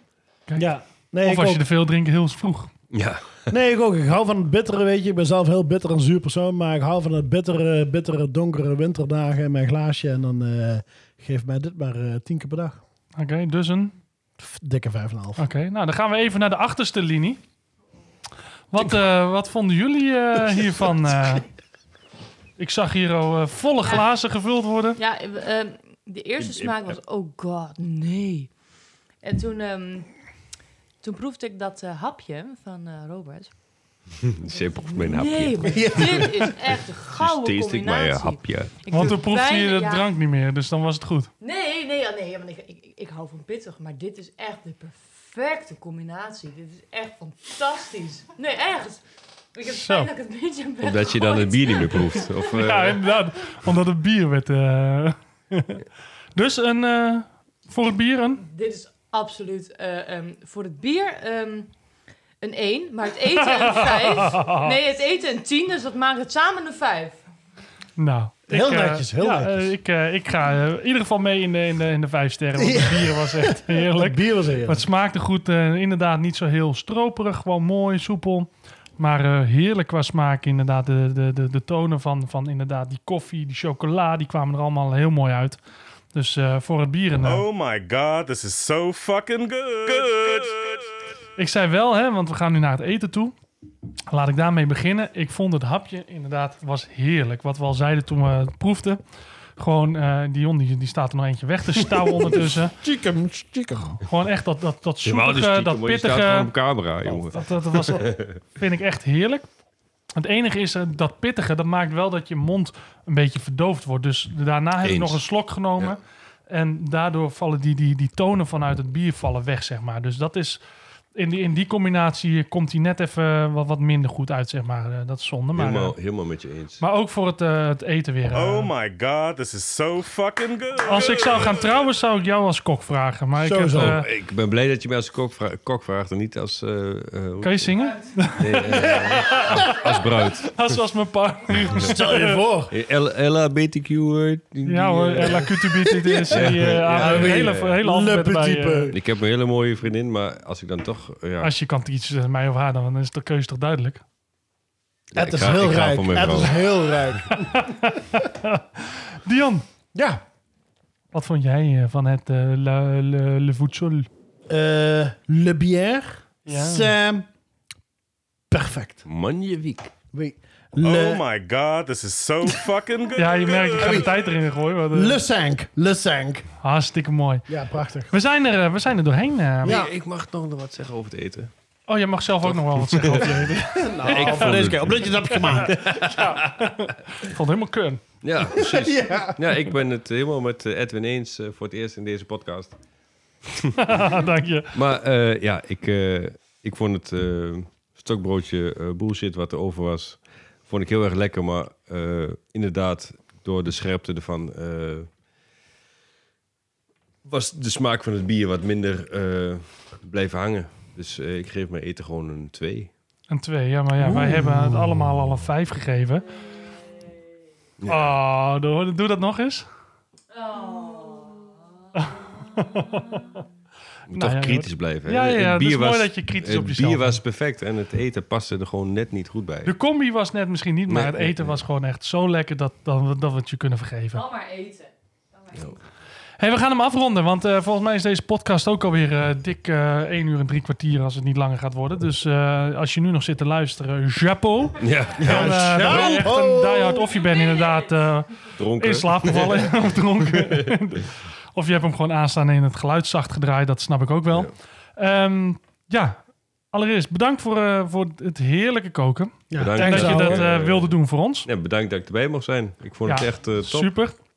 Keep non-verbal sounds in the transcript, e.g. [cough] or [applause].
Ja. Nee, of ik als ook. je te veel drinkt, heel vroeg. Ja, [laughs] Nee, ik ook. Ik hou van het bittere, weet je. Ik ben zelf heel bitter en zuur persoon. Maar ik hou van het bittere, bittere, donkere winterdagen en mijn glaasje. En dan eh, geef mij dit maar eh, tien keer per dag. Oké, dus een... Pff, Dikke vijf en een half. Oké, nou dan gaan we even naar de achterste linie. Wat, eh, wat vonden [laughs] jullie eh, hiervan? eh? ik zag hier al eh, volle glazen gevuld worden. Ja, eh, ehm, de eerste smaak was, oh god, nee. En toen, ehm, toen proefde ik dat eh, hapje van eh, Robert. simpel mijn hapje. Nee, Dus maar dit is echt een gouden taste ik maar een combinatie. hapje. Ik Want toen vind proefde je bijna- de ja. drank niet meer, dus dan was het goed. Nee, nee, ja, nee, ja, want ik, ik, ik hou van pittig, maar dit is echt de perfecte combinatie. Dit is echt fantastisch. Nee, echt. Ik heb Zo. fijn dat ik het beetje heb [laughs] Omdat je dan het bier weggegooid. niet meer [laughs] proeft. Of, eh, [laughs] Ja, inderdaad. Omdat het bier werd... eh, [laughs] dus een, eh, voor het bier een... Dit is absoluut eh, ehm, voor het bier ehm, een 1, maar het eten een [laughs] 5. Nee, het eten een 10, dus dat maakt het samen een 5. Nou, Heel eh, netjes, heel ja, netjes. eh, ik, eh, ik ga eh, in ieder geval mee in de, in de, in de vijf sterren. Want het bier was echt heerlijk. [laughs] Het bier was Maar eerlijk. het smaakte goed. eh, inderdaad, niet zo heel stroperig. Gewoon mooi, soepel. Maar eh, heerlijk qua smaak. Inderdaad, de, de, de, de tonen van, van inderdaad die koffie, die chocola, die kwamen er allemaal heel mooi uit. Dus eh, voor het bier. En, eh, Oh my god, this is so fucking good. Good. Ik zei wel, hè, want we gaan nu naar het eten toe. Laat ik daarmee beginnen. Ik vond het hapje inderdaad was heerlijk. Wat we al zeiden toen we het proefden. Gewoon, eh, Dion die, die staat er nog eentje weg te stouwen ondertussen. Chicken, chicken. Gewoon echt dat, dat, dat je wou dus zoetige, stiekem, dat maar je staat gewoon pittige. op camera, jongen. Dat, dat was, [laughs] vind ik echt heerlijk. Het enige is eh, dat pittige, dat maakt wel dat je mond een beetje verdoofd wordt. Dus daarna heb ik Eens. nog een slok genomen. En daardoor vallen die, die, die tonen vanuit het bier vallen weg, zeg maar. Dus dat is, in die, in die combinatie komt hij net even wat, wat minder goed uit, zeg maar. Eh, dat is zonde. Maar, eh, Helemaal, helemaal met je eens. maar ook voor het, eh, het eten weer. eh. Oh my god, this is so fucking good. als ik zou gaan trouwen, zou ik jou als kok vragen. Maar ik heb, Sowieso. eh, Ik ben blij dat je mij als kok, vra- kok vraagt en niet als, eh eh, hoe- kan je zingen? nee, eh, als- als bruid. Dat was mijn partner. Stel je voor. Eh, L- LHBTQ. eh, die- die, Ja hoor, eh, Ella [laughs] Kutubit, dit is die, eh, Ja, aan- ja, hele, ja. hele alfabet Le erbij, petit eh. peu. Ik heb een hele mooie vriendin, maar als ik dan toch toch... Ja. Als je kan iets tussen mij of haar, dan is de keuze toch duidelijk? Ja, Het ik is ga- heel ik ga rijk. voor mijn Het vrouw. is heel rijk. [laughs] Dion. Ja. Wat vond jij eh, van het eh, le, le, le voedsel? Eh, Le Bière. Ja. Sam. Perfect. Magnifiek. Oui. Oh Le- my god, this is [laughs] so fucking good. Ja, je merkt, ik ga de tijd erin gooien. maar, eh, Le Sank. Le Sank. Hartstikke mooi. Ja, prachtig. We zijn er, eh, we zijn er doorheen. eh. Nee, ik mag nog wat zeggen over het eten. Oh, jij mag zelf ook nog wel wat zeggen. [laughs] over je eten. Nou, Ik vond het- [laughs] Ik vond het helemaal kun. [laughs] Ja, precies. Ja. [laughs] ja. ik ben het helemaal met eh, Edwin eens eh, voor het eerst in deze podcast. [laughs] Dank je. Maar eh, ja, ik, eh, ik vond het eh, stokbroodje eh, bullshit wat er over was, vond ik heel erg lekker. Maar eh, inderdaad, door de scherpte ervan eh, was de smaak van het bier wat minder eh, blijven hangen. Dus eh, ik geef mijn eten gewoon een 2. Een twee, ja, maar ja, wij hebben het allemaal al een vijf gegeven. Oh, doe, doe dat nog eens. Moet Nou toch ja, kritisch dat- blijven. hè? Ja, ja, ja, Het het is bier mooi was- dat je kritisch op Het jezelf bier was perfect en het eten paste er gewoon net niet goed bij. De combi was net misschien niet, maar Nee, het eten nee, was gewoon echt zo lekker dat, dat, dat we het je kunnen vergeven. maar eten. Hey, we gaan hem afronden, want eh, volgens mij is deze podcast ook alweer eh dik eh 1 uur en drie kwartier als het niet langer gaat worden. Dus eh, als je nu nog zit te luisteren, chapeau. Ja. Nou! Oh. Dan, eh, ben je echt een diehard of je bent inderdaad eh, Dronken. in slaap gevallen [laughs] of dronken. of je hebt hem gewoon aanstaan en het geluid zacht gedraaid, dat snap ik ook wel. Ja, ja. allereerst bedankt voor, eh, voor het heerlijke koken. Bedankt. en dat je dat eh, eh, wilde doen voor ons. Ja, bedankt dat ik erbij mocht zijn. Ik vond Ja, het echt eh, top. Super.